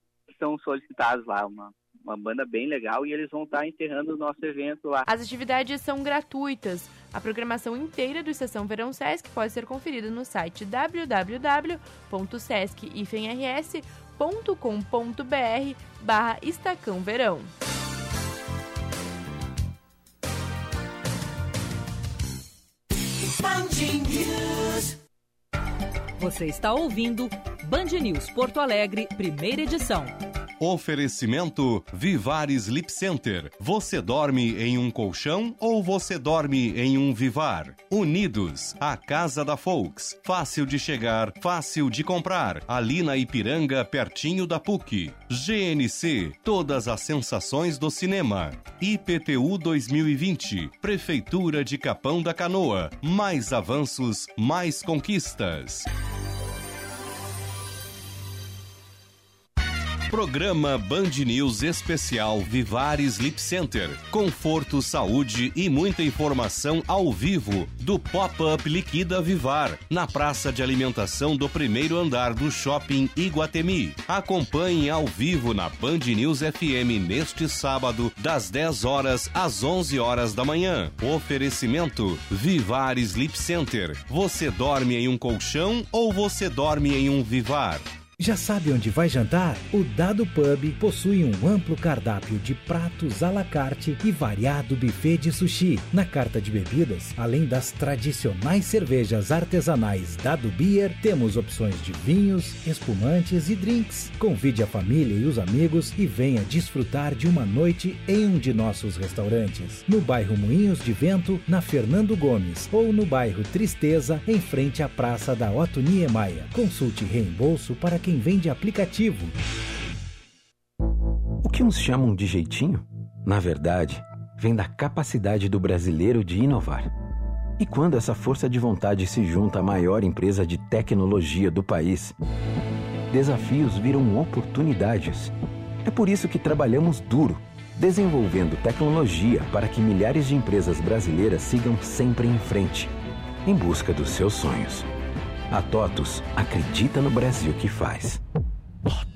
são solicitados lá. Uma, uma banda bem legal e eles vão estar encerrando o nosso evento lá. As atividades são gratuitas. A programação inteira do Estação Verão Sesc pode ser conferida no site www.sesc-rs.com.br barra Estacão Verão. Você está ouvindo Band News Porto Alegre, primeira edição. Oferecimento Vivar Sleep Center. Você dorme em um colchão ou você dorme em um Vivar? Unidos, a casa da Folks. Fácil de chegar, fácil de comprar. Ali na Ipiranga, pertinho da PUC. GNC, todas as sensações do cinema. IPTU 2020, Prefeitura de Capão da Canoa. Mais avanços, mais conquistas. Programa Band News Especial Vivar Sleep Center. Conforto, saúde e muita informação ao vivo do Pop-Up Liquida Vivar, na praça de alimentação do primeiro andar do Shopping Iguatemi. Acompanhe ao vivo na Band News FM neste sábado, das 10 horas às 11 horas da manhã. Oferecimento Vivar Sleep Center. Você dorme em um colchão ou você dorme em um Vivar? Já sabe onde vai jantar? O Dado Pub possui um amplo cardápio de pratos à la carte e variado buffet de sushi. Na carta de bebidas, além das tradicionais cervejas artesanais Dado Beer, temos opções de vinhos, espumantes e drinks. Convide a família e os amigos e venha desfrutar de uma noite em um de nossos restaurantes. No bairro Moinhos de Vento, na Fernando Gomes, ou no bairro Tristeza, em frente à Praça da Otto Niemeyer. Consulte reembolso para quem quem vende aplicativo. O que uns chamam de jeitinho, na verdade, vem da capacidade do brasileiro de inovar. E quando essa força de vontade se junta à maior empresa de tecnologia do país, desafios viram oportunidades. É por isso que trabalhamos duro, desenvolvendo tecnologia para que milhares de empresas brasileiras sigam sempre em frente, em busca dos seus sonhos. A TOTUS acredita no Brasil que faz.